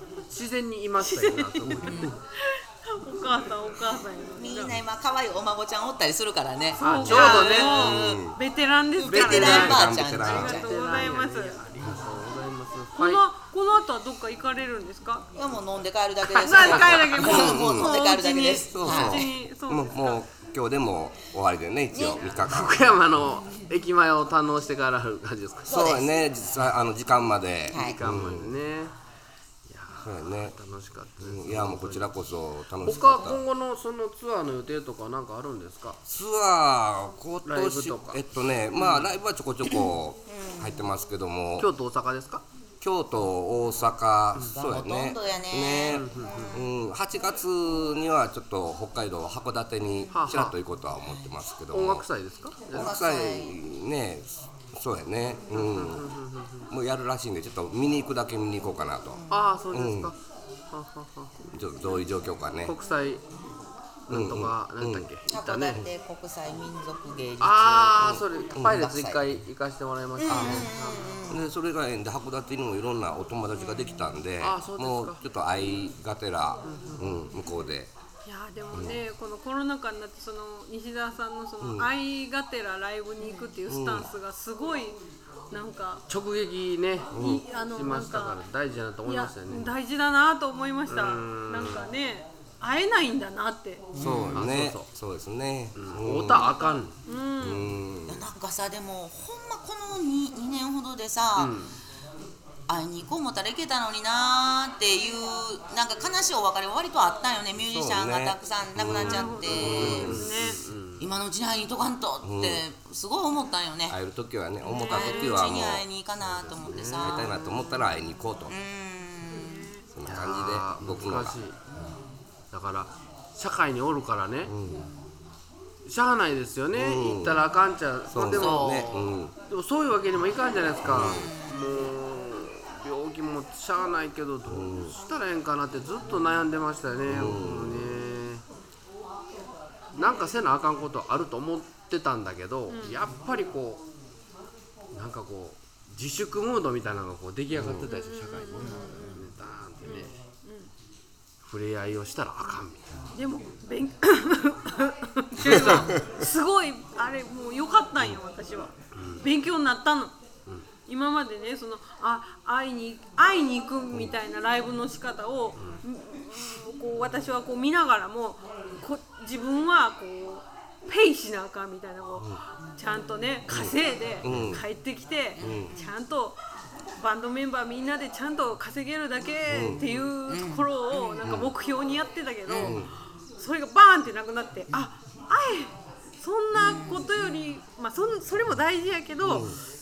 自然にいましたよなそこにお母さんお母さんやみんな今可愛いお孫ちゃんおったりするからねあそうちょうどねかもうベテランですかベらねテランばああちゃんじいちりがゃんとうございます、ありがとうございますこ はいのこの後はどっか行かれるんですかいやもう飲んで帰るだけです何回だけももう飲んで帰るだけですもうおは家いにそうもでうすかもう今日でも終わりでね一応3日間 福山の駅前を堪能してからある感じですかそうでそうすやね実際あの時間まではい時間までねそうやね楽しかったですいやもうこちらこそ楽しか他った今後のそのツアーの予定とかなんかあるんですかツアー今ライブと年かえっとねまあライブはちょこちょこ入ってますけども京都大阪ですか京都大阪そうやねほとんどやねうん、8月にはちょっと北海道函館にちらっと行こうとは思ってますけども音楽祭ですか音楽祭ねそうやねうんもうやるらしいんでちょっと見に行くだけ見に行こうかなとああそうですか、うはははちょっとどういう状況かね国際なんとか、なんだっけ行った函ね館国際民族芸術ああそれパイレーツ一回行かしてもらいましたね、でそれが縁で函館にもいろんなお友達ができたんであそうですかもうちょっと愛がてら、うん、向こうでいやーでもね、このコロナ禍になってその西澤さんのその愛がてらライブに行くっていうスタンスがすごいなんか、直撃ね、いあのしなまんしたからか大事だなと思いいまやしたよね大事だなと思いましたなんかね会えないんだなってそうねあそうそうですね、うんおたあかんいやなんかさでもほんまこの 2, 2年ほどでさ、会いに行こう思ったらいけたのになーっていうなんか悲しいお別れは割とあったんよねミュージシャンがたくさん亡くなっちゃって、ね今の時代にいとかんとってすごい思ったんよね、会える時はね思った会える時うちはもうに会い会いに行かなと思ってさ、たいなと思ったら会いに行こうと、そんなあー感じで僕の難がしいだから社会におるからね、しゃあないですよね、行ったらあかんちゃうまあでもね、うん、でもそういうわけにもいかんじゃないですか、もう病気もしゃあないけどどうしたらええんかなってずっと悩んでましたね、もうねなんかせなあかんことあると思ってたんだけど、やっぱりこうなんかこう自粛ムードみたいなのがこう出来上がってたでしょ、社会に、ね、ダーンってね、触れ合いをしたらあかんみたいなでも勉すごいあれもう良かったんよ私は、勉強になったの、今までねそのあ会いに会いに行くみたいなライブの仕方を、うんこう私はこう見ながらもこ自分はこうペイしなあかんみたいなこう、ちゃんとね稼いでうん帰ってきて、ちゃんとバンドメンバーみんなでちゃんと稼げるだけっていうところをなんか目標にやってたけど、それがバーンってなくなってああえそんなことより、まあ、そんそれも大事やけど、